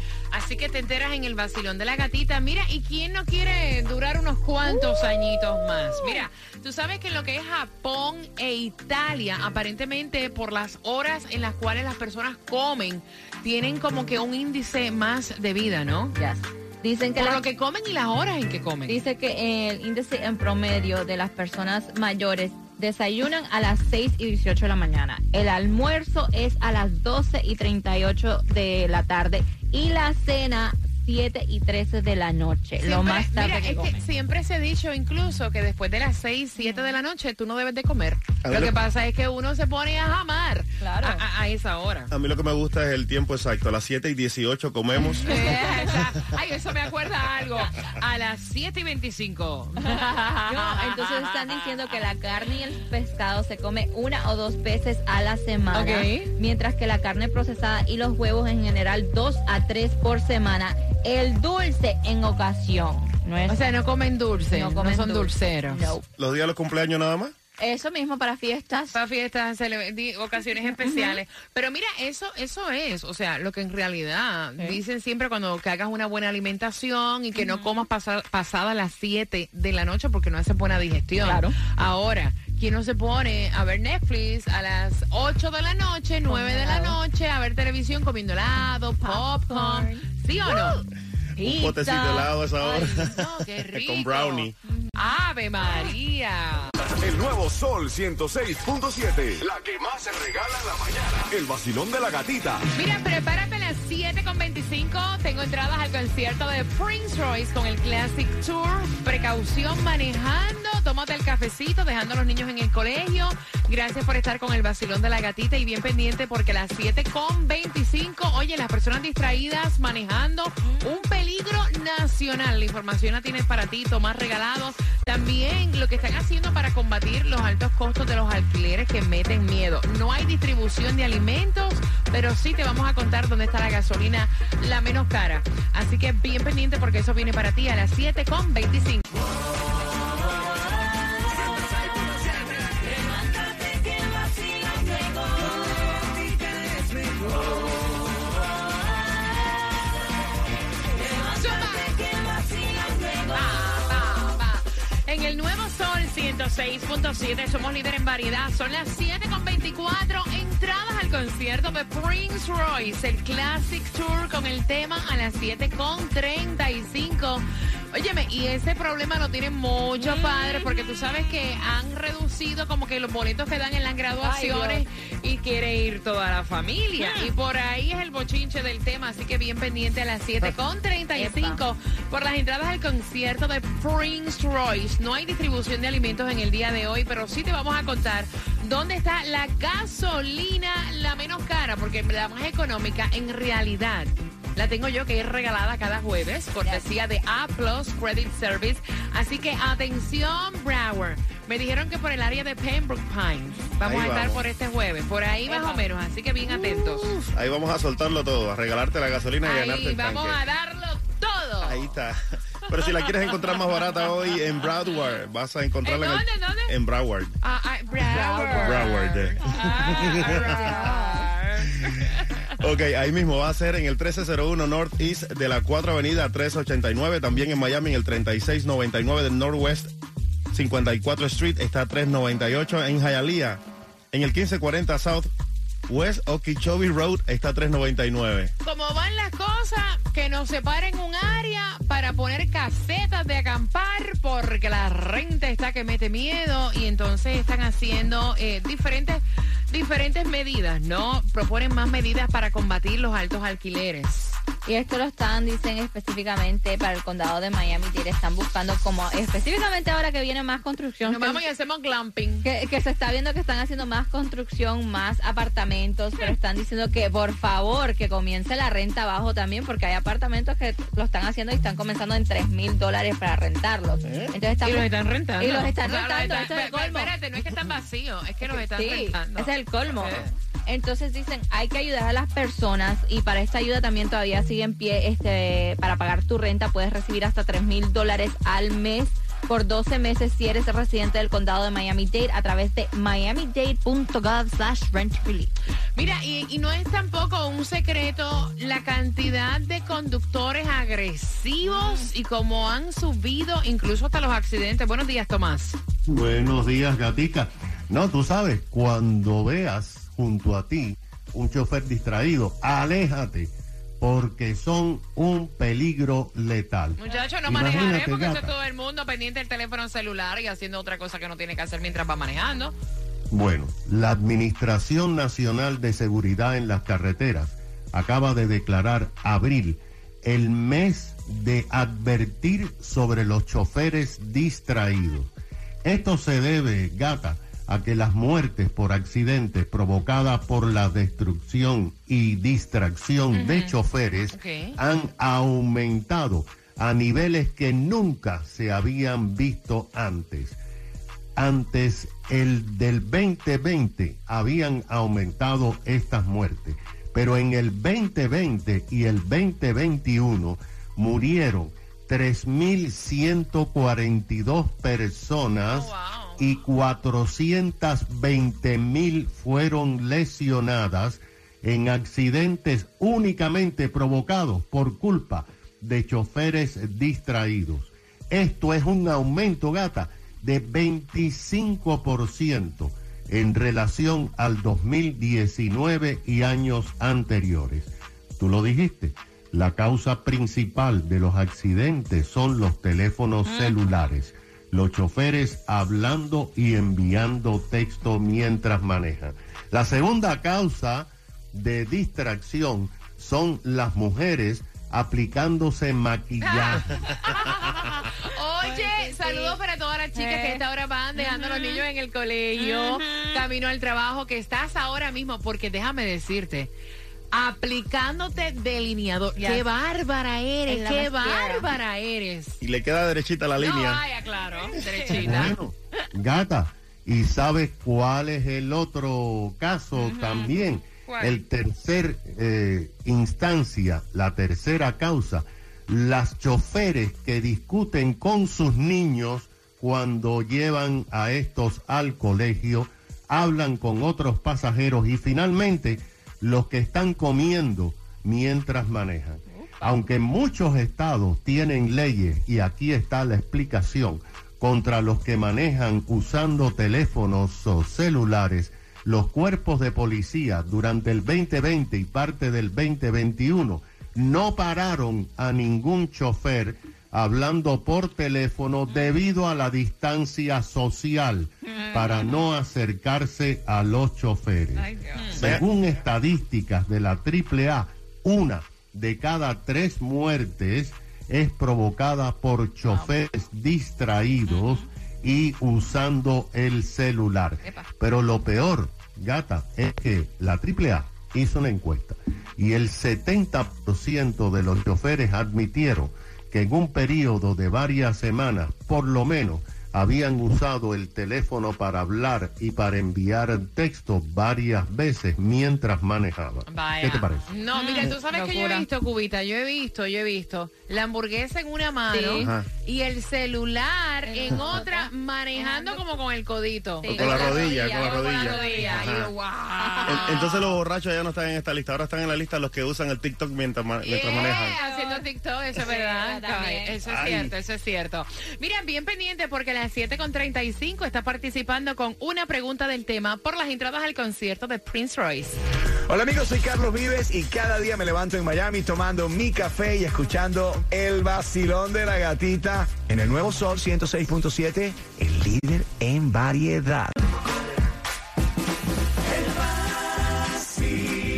Así que te enteras en el vacilón de la gatita. Mira, ¿y quién no quiere durar unos cuantos añitos más? Mira, tú sabes que en lo que es Japón e Italia, aparentemente por las horas en las cuales las personas comen, tienen como que un índice más de vida, ¿no? Ya. Dicen que por lo que comen y las horas en que comen. Dice que el índice en promedio de las personas mayores desayunan a las 6 y 18 de la mañana. El almuerzo es a las 12 y 38 de la tarde y la cena 7 y 13 de la noche, lo más tarde mira, es que siempre se ha dicho incluso que después de las 6, 7 de la noche tú no debes de comer. Lo que pasa es que uno se pone a jamar claro. a, esa hora. A mí lo que me gusta es el tiempo exacto. A las 7 y 18 comemos. Ay, eso me acuerda algo. A las 7 y 25. No, entonces están diciendo que la carne y el pescado se come una o dos veces a la semana. Mientras que la carne procesada y los huevos en general dos a tres por semana el dulce en ocasión. No o sea, no comen dulce, no, comen son dulceros. ¿Los días de los cumpleaños nada más? Eso mismo para fiestas. Para fiestas, ocasiones especiales. Pero mira, eso eso es, o sea, lo que en realidad dicen siempre cuando que hagas una buena alimentación y que no comas pasada las 7 de la noche porque no hace buena digestión. Claro. Ahora, ¿quién no se pone a ver Netflix a las 8 de la noche, 9 de la noche, a ver televisión comiendo helado, popcorn? ¿Sí o no? Un potecito de helado a esa hora. qué rico. Con brownie. Ave María. El nuevo Sol 106.7. La que más se regala en la mañana. El vacilón de la gatita. Mira, prepárate las 7.25. Tengo entradas al concierto de Prince Royce con el Classic Tour. Precaución manejando. Tómate el cafecito, dejando a los niños en el colegio. Gracias por estar con el vacilón de la gatita y bien pendiente porque las 7.25. Oye, las personas distraídas manejando. Un peligro nacional. La información la tienes para ti, Tomás Regalado. También lo que están haciendo para combatir los altos costos de los alquileres que meten miedo. No hay distribución de alimentos, pero sí te vamos a contar dónde está la gasolina la menos cara. Así que bien pendiente porque eso viene para ti a las 7.25. el nuevo Sol 106.7 somos líder en variedad. Son las 7.24 entradas al concierto de Prince Royce, el Classic Tour con el tema a las 7.35. Óyeme, y ese problema lo tienen muchos padres porque tú sabes que han reducido como que los boletos que dan en las graduaciones y quiere ir toda la familia. Y por ahí es el bochinche del tema, así que bien pendiente a las 7.35 por las entradas al concierto de Prince Royce. No hay distribución de alimentos en el día de hoy, pero sí te vamos a contar dónde está la gasolina la menos cara, porque la más económica en realidad la tengo yo que es regalada cada jueves, cortesía de A Plus Credit Service. Así que atención, Broward. Me dijeron que por el área de Pembroke Pines vamos a estar por este jueves, por ahí más o menos, así que bien atentos. ahí vamos a soltarlo todo, a regalarte la gasolina y ganarte el vamos a darlo todo. Ahí está. Pero si la quieres encontrar más barata hoy en Broward, vas a encontrarla en, dónde, dónde? en Broward. Ah, ah Broward. Broward. Ah, Ok, ahí mismo va a ser en el 1301 Northeast de la 4 Avenida 389. También en Miami en el 3699 del Northwest 54 Street está 398. En Hialeah en el 1540 South West Okeechobee Road está 399. ¿Cómo van las cosas? cosa que nos separa en un área para poner casetas de acampar porque la renta está que mete miedo y entonces están haciendo eh, diferentes, diferentes medidas, ¿no? Proponen más medidas para combatir los altos alquileres. Y esto lo están, dicen específicamente para el condado de Miami-Dade. Están buscando como, específicamente ahora que viene más construcción. Nos vamos y hacemos glamping. que, que se está viendo que están haciendo más construcción, más apartamentos, pero están diciendo que por favor que comience la renta abajo también, porque hay apartamentos que lo están haciendo y están comenzando en 3 mil dólares para rentarlos. Entonces estamos- Y los están rentando. Y los están O sea, rentando, los es el colmo. Espérate, no es que están vacíos, es que los están Sí, rentando. ese es el colmo. Entonces dicen, hay que ayudar a las personas y para esta ayuda también todavía sigue en pie, este, para pagar tu renta puedes recibir hasta 3 mil dólares al mes por 12 meses si eres residente del condado de Miami-Dade a través de miamidade.gov slash rent relief. Mira, y, y no es tampoco un secreto la cantidad de conductores agresivos y cómo han subido incluso hasta los accidentes. Buenos días, Tomás. Buenos días, gatica. No, tú sabes, cuando veas junto a ti un chofer distraído, aléjate, porque son un peligro letal. Muchachos, no manejaré porque eso gata. es todo el mundo pendiente del teléfono celular y haciendo otra cosa que no tiene que hacer mientras va manejando. Bueno, la Administración Nacional de Seguridad en las Carreteras acaba de declarar abril el mes de advertir sobre los choferes distraídos. Esto se debe, gata, a que las muertes por accidentes provocadas por la destrucción y distracción de choferes han aumentado a niveles que nunca se habían visto antes. Antes el del 2020 habían aumentado estas muertes, pero en el 2020 y el 2021 murieron 3.142 personas Oh, wow. Y 420 mil fueron lesionadas en accidentes únicamente provocados por culpa de choferes distraídos. Esto es un aumento, gata, de 25% en relación al 2019 y años anteriores. Tú lo dijiste, la causa principal de los accidentes son los teléfonos celulares, los choferes hablando y enviando texto mientras manejan. La segunda causa de distracción son las mujeres aplicándose maquillaje. Oye, saludos para todas las chicas que a esta hora van dejando a los niños en el colegio, camino al trabajo, que estás ahora mismo, porque déjame decirte, aplicándote delineador. ¡Qué bárbara eres! ¡Qué bárbara eres! Y le queda derechita la No, línea. vaya, claro, derechita. Bueno, gata, ¿y sabes cuál es el otro caso también? ¿Cuál? El tercer eh, instancia, la tercera causa, las choferes que discuten con sus niños cuando llevan a estos al colegio, hablan con otros pasajeros y finalmente los que están comiendo mientras manejan. Aunque muchos estados tienen leyes, y aquí está la explicación, contra los que manejan usando teléfonos o celulares, los cuerpos de policía durante el 2020 y parte del 2021 no pararon a ningún chofer hablando por teléfono debido a la distancia social para no acercarse a los choferes. Según estadísticas de la AAA, una de cada tres muertes es provocada por choferes distraídos y usando el celular. Pero lo peor, gata, es que la AAA hizo una encuesta y el 70% de los choferes admitieron que en un periodo de varias semanas, por lo menos, habían usado el teléfono para hablar y para enviar texto varias veces mientras manejaban. Vaya. ¿Qué te parece? No, mira, tú sabes que yo he visto, Cubita, yo he visto, yo he visto la hamburguesa en una mano Sí. Y el celular En en otra. manejando como con el codito. Sí, con la rodilla, con la Con la rodilla. rodilla. Y yo, Ajá. wow. En- Entonces los borrachos ya no están en esta lista, ahora están en la lista los que usan el TikTok mientras, mientras Yeah, manejan. haciendo TikTok, eso es Sí, verdad. Eso es Ay. cierto, eso es cierto. Mira, bien pendiente porque a las 7.35 está participando con una pregunta del tema por las entradas al concierto de Prince Royce. Hola amigos, soy Carlos Vives y cada día me levanto en Miami tomando mi café y escuchando el vacilón de la gatita en el nuevo Sol 106.7, el líder en variedad.